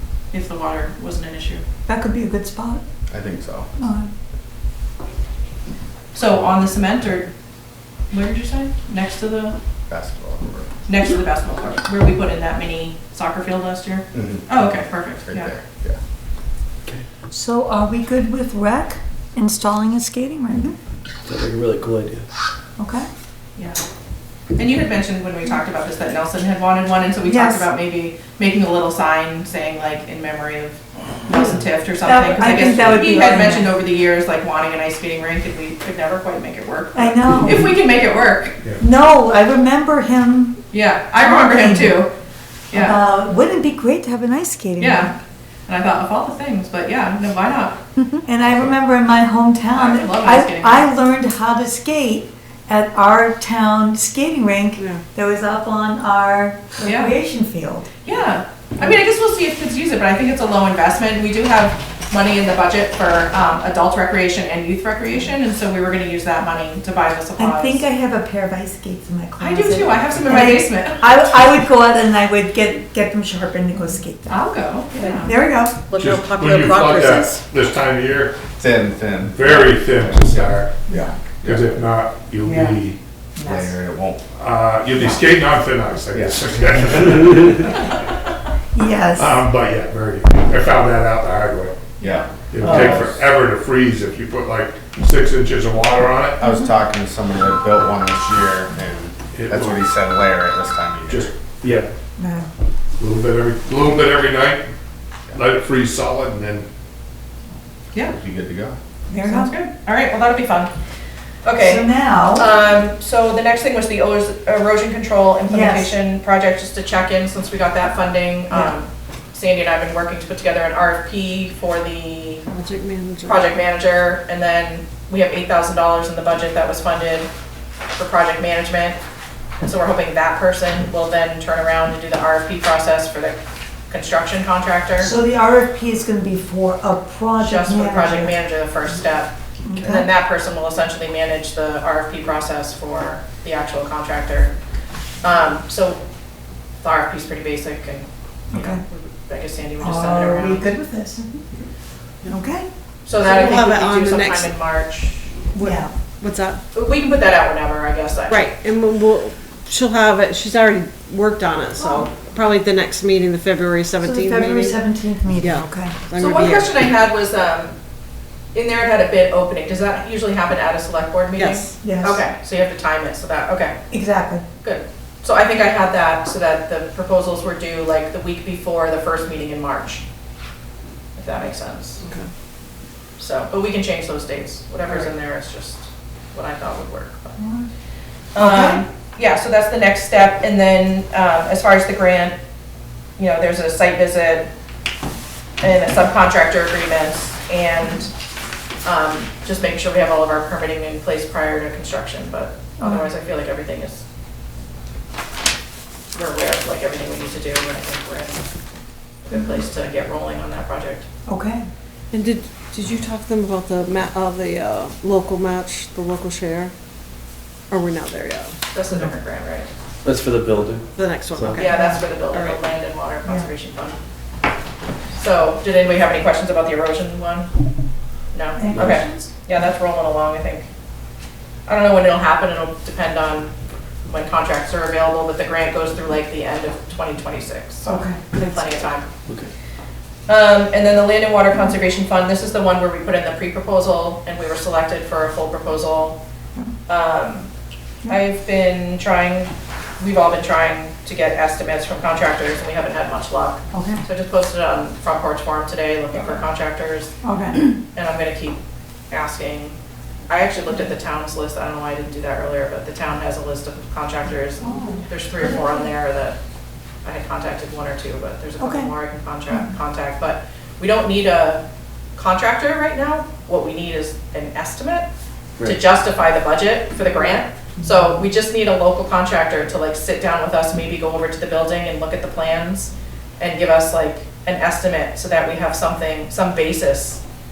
if the water wasn't an issue. That could be a good spot. I think so. Uh, So on the cement or where did you say? Next to the Basketball. court. next to the basketball court where we put in that mini soccer field last year. Oh, okay, perfect. Right yeah. there, Mm-hmm. yeah. So are we good with rec installing a skating rink? Sounds like a really cool idea. Okay. Yeah. And you had mentioned when we talked about this that Nelson had wanted one, and so we Yes. talked about maybe making a little sign saying like in memory of Nelson Tift or That- something. 'cause I think guess that would he be had really mentioned over the years like wanting an ice skating rink, and we could never quite make it work. I know. If we can make it work, No, I remember him yeah, I remember him too. Yeah, about, wouldn't it be great to have an ice skating rink? yeah. And I thought of all the things, but yeah, no, why not? And I remember in my hometown, I love ice I, skating. I learned how to skate at our town skating rink Yeah. that was up on our Yeah. recreation field. Yeah, I mean, I guess we'll see if kids use it, but I think it's a low investment. We do have money in the budget for um, adult recreation and youth recreation, and so we were gonna use that money to buy the supplies. I think I have a pair of ice skates in my I closet. do too, I have some in my And I- basement. I, I would go out and I would get, get them sharpened and go skate them. I'll go, yeah. There we go. Look how Just when popular you pluck Proctor's that is. This time of year, Thin, thin. very thin to start, Yeah. because if not, you'll be, Layer, it won't. uh, you'll be skating on thin ice, I guess. Yes. Um, but yeah, very, I found that out the hard way. Yeah. It'll take forever to freeze if you put like six inches of water on it, I was talking to someone that built one this year, and It that's what he will- said, layer it this time of year. just, yeah, No. a little bit every, a little bit every night, let it freeze solid and then Yeah, Be good to go. There we sounds go. good. All right, well, that'll be fun. So Okay, now, um, so the next thing was the ero- erosion control implementation project, just to check in since we got that funding. Um, Sandy and I have been working to put together an RFP for the Project manager. project manager, and then we have eight thousand dollars in the budget that was funded for project management. And so we're hoping that person will then turn around and do the RFP process for the construction contractor. so the RFP is gonna be for a project Just for the project manager. manager, the first step. And then that person will essentially manage the RFP process for the actual contractor. Um, so the RFP's pretty basic and, you know, Okay. I guess Sandy would just send it Are we around. Mm-hmm. good with this? Okay, So that I Oh, So we'll have it think on we could the do next- sometime in March. What- yeah. What's up? We can put that out whenever, I guess. I- Right, and we'll- we'll, she'll have it, she's already worked on it, so probably the next meeting, the February So the seventeenth February meeting. seventeenth meeting, Yeah. okay. I'm So gonna one be here. question I had was, um, in there it had a bid opening, does that usually happen at a select board meeting? Yes. Yes. Okay, so you have to time it, so that, okay, Exactly. good. So I think I had that, so that the proposals were due like the week before the first meeting in March, if that makes sense. Okay. So, but we can change those dates, whatever's in there is just what I thought would work. but- Okay. Um, yeah, so that's the next step, and then, um, as far as the grant, you know, there's a site visit and a subcontractor agreements, and, um, just making sure we have all of our permitting in place prior to construction, but otherwise, I feel like everything is, we're aware of, like, everything we need to do, and I think we're in a good place to get rolling on that project. Okay. And did, did you talk to them about the ma, uh, the, uh, local match, the local share? Or we're not there yet? That's a different grant, right? That's for the building. The next one, So- okay. Yeah, that's for the building, All the right. land and water conservation fund. So, did anybody have any questions about the erosion one? No? Any Okay. Yeah, that's rolling along, I think. I don't know when it'll happen, it'll depend on when contracts are available, but the grant goes through like the end of 2026, so Okay. we have plenty of time. Okay. Um, and then the Land and Water Conservation Fund, this is the one where we put in the pre-proposal and we were selected for a full proposal. Um, I've been trying, we've all been trying to get estimates from contractors and we haven't had much luck. Okay. So I just posted on Front Porch Forum today looking for contractors Okay. and I'm gonna keep asking. I actually looked at the town's list, I don't know why I didn't do that earlier, but the town has a list of contractors. There's three or four on there that I had contacted one or two, but there's a couple Okay. more I can contract, contact. But we don't need a contractor right now, what we need is an estimate to Right. justify the budget for the grant. So we just need a local contractor to like sit down with us, maybe go over to the building and look at the plans and give us like an estimate so that we have something, some basis